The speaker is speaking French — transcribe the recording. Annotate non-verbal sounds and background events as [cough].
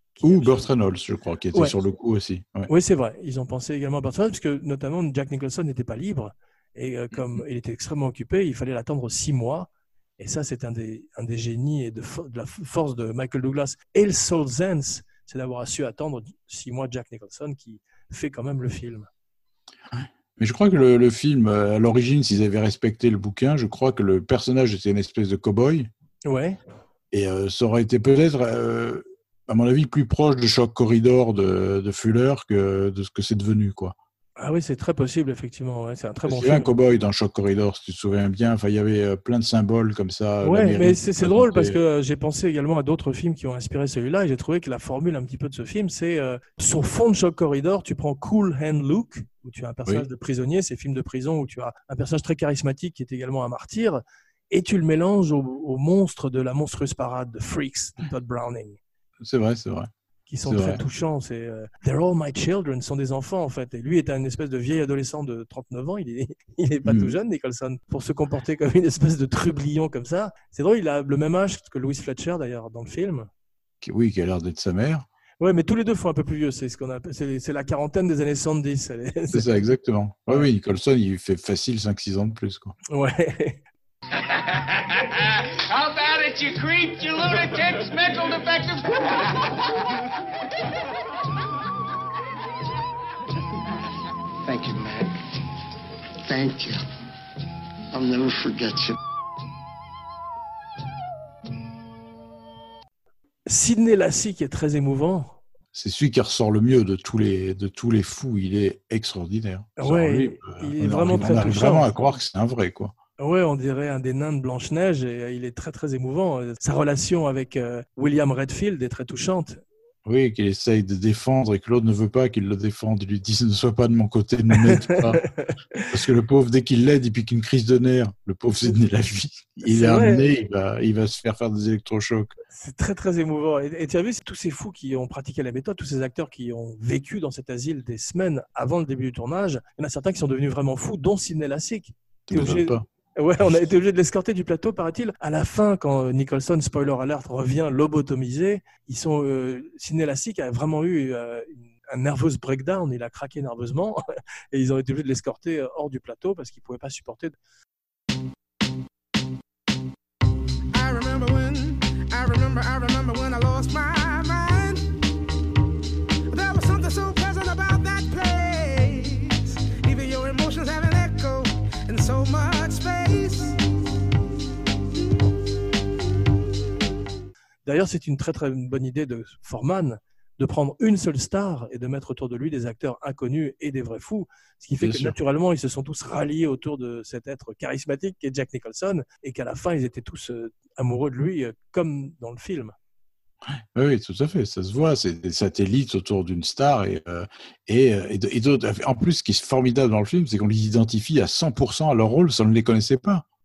Ou Burt Reynolds, je crois, qui était Ouais. sur le coup aussi. Ouais. Oui, c'est vrai. Ils ont pensé également à Burt Reynolds, parce que notamment Jack Nicholson n'était pas libre. Et euh, comme il était extrêmement occupé, il fallait l'attendre six mois. Et ça, c'est un des, un des génies et de la force de Michael Douglas et le Soul Sense, c'est d'avoir su attendre six mois Jack Nicholson qui fait quand même le film. Mais je crois que le, le film, euh, à l'origine, s'ils avaient respecté le bouquin, je crois que le personnage était une espèce de cow-boy. Ouais, Et euh, ça aurait été peut-être, euh, à mon avis, plus proche de Choc Corridor de, de Fuller que de ce que c'est devenu. quoi. ah oui, c'est très possible, effectivement. Ouais, c'est un très bon film. un cow-boy dans Choc Corridor, si tu te souviens bien. Enfin, il y avait euh, plein de symboles comme ça. L'Amérique mais c'est c'est drôle parce que j'ai pensé également à d'autres films qui ont inspiré celui-là et j'ai trouvé que la formule un petit peu de ce film, c'est euh, sur fond de Shock Corridor, tu prends Cool Hand Luke, où tu as un personnage Oui. de prisonnier, ces films de prison où tu as un personnage très charismatique qui est également un martyr, et tu le mélanges au, au monstre de la monstrueuse parade de Freaks de Todd Browning, C'est vrai, c'est vrai. qui sont très vrai. touchants. C'est euh, They're all my children, ce sont des enfants en fait. Et lui est un espèce de vieil adolescent de 39 ans, il est, [laughs] il est pas Mm. tout jeune, Nicholson, pour se comporter comme une espèce de trublion comme ça. C'est drôle, il a le même âge que Louis Fletcher d'ailleurs dans le film. Oui, qui a l'air d'être sa mère. Ouais, mais tous les deux font un peu plus vieux. C'est ce qu'on appelle, c'est, la quarantaine des années 70. Elle est- C'est ça, exactement. Oui, oui, Nicholson, il fait facile 5-6 ans de plus. Quoi. Ouais. [laughs] How about it, you creep, you lunatics, mental defective? [laughs] Thank you, Mac. Thank you. I'll never forget you. Sidney Lassie qui est très émouvant. C'est celui qui ressort le mieux de tous les, de tous les fous. Il est extraordinaire. Ouais, lui, il est on vraiment arrive- très On arrive touchant. vraiment à croire que c'est un vrai. quoi. Ouais, on dirait un des nains de Blanche-Neige et euh, il est très très émouvant. Sa relation avec euh, William Redfield est très touchante. Oui, qu'il essaye de défendre et l'autre ne veut pas qu'il le défende. Il lui dit ne sois pas de mon côté, ne m'aide pas. [laughs] Parce que le pauvre, dès qu'il l'aide, il pique une crise de nerfs. Le pauvre Sidney la vie. Il C'est est amené, il va, il va se faire faire des électrochocs. C'est très très émouvant. Et, et tu as vu, c'est tous ces fous qui ont pratiqué la méthode, tous ces acteurs qui ont vécu dans cet asile des semaines avant le début du tournage. Il y en a certains qui sont devenus vraiment fous, dont Sidney Lassick. Obligé-. Ouais, on a été obligé de l'escorter du plateau, paraît-il. À la fin, quand euh, Nicholson, spoiler alert, revient lobotomisé, ils sont, euh, a vraiment eu euh, un nervous breakdown. Il a craqué nerveusement [laughs] et ils ont été obligés de l'escorter euh, hors du plateau parce qu'ils pouvaient pas supporter. I remember when, I remember, I remember when I lost my D'ailleurs, c'est une très très bonne idée de Forman de prendre une seule star et de mettre autour de lui des acteurs inconnus et des vrais fous. Ce qui fait Bien que sûr. naturellement, ils se sont tous ralliés autour de cet être charismatique qui est Jack Nicholson et qu'à la fin, ils étaient tous euh, amoureux de lui, euh, comme dans le film. Oui, tout à fait, ça se voit, c'est des satellites autour d'une star et, euh, et, et d'autres. En plus, ce qui est formidable dans le film, c'est qu'on les identifie à 100% à leur rôle sans ne les connaissait pas.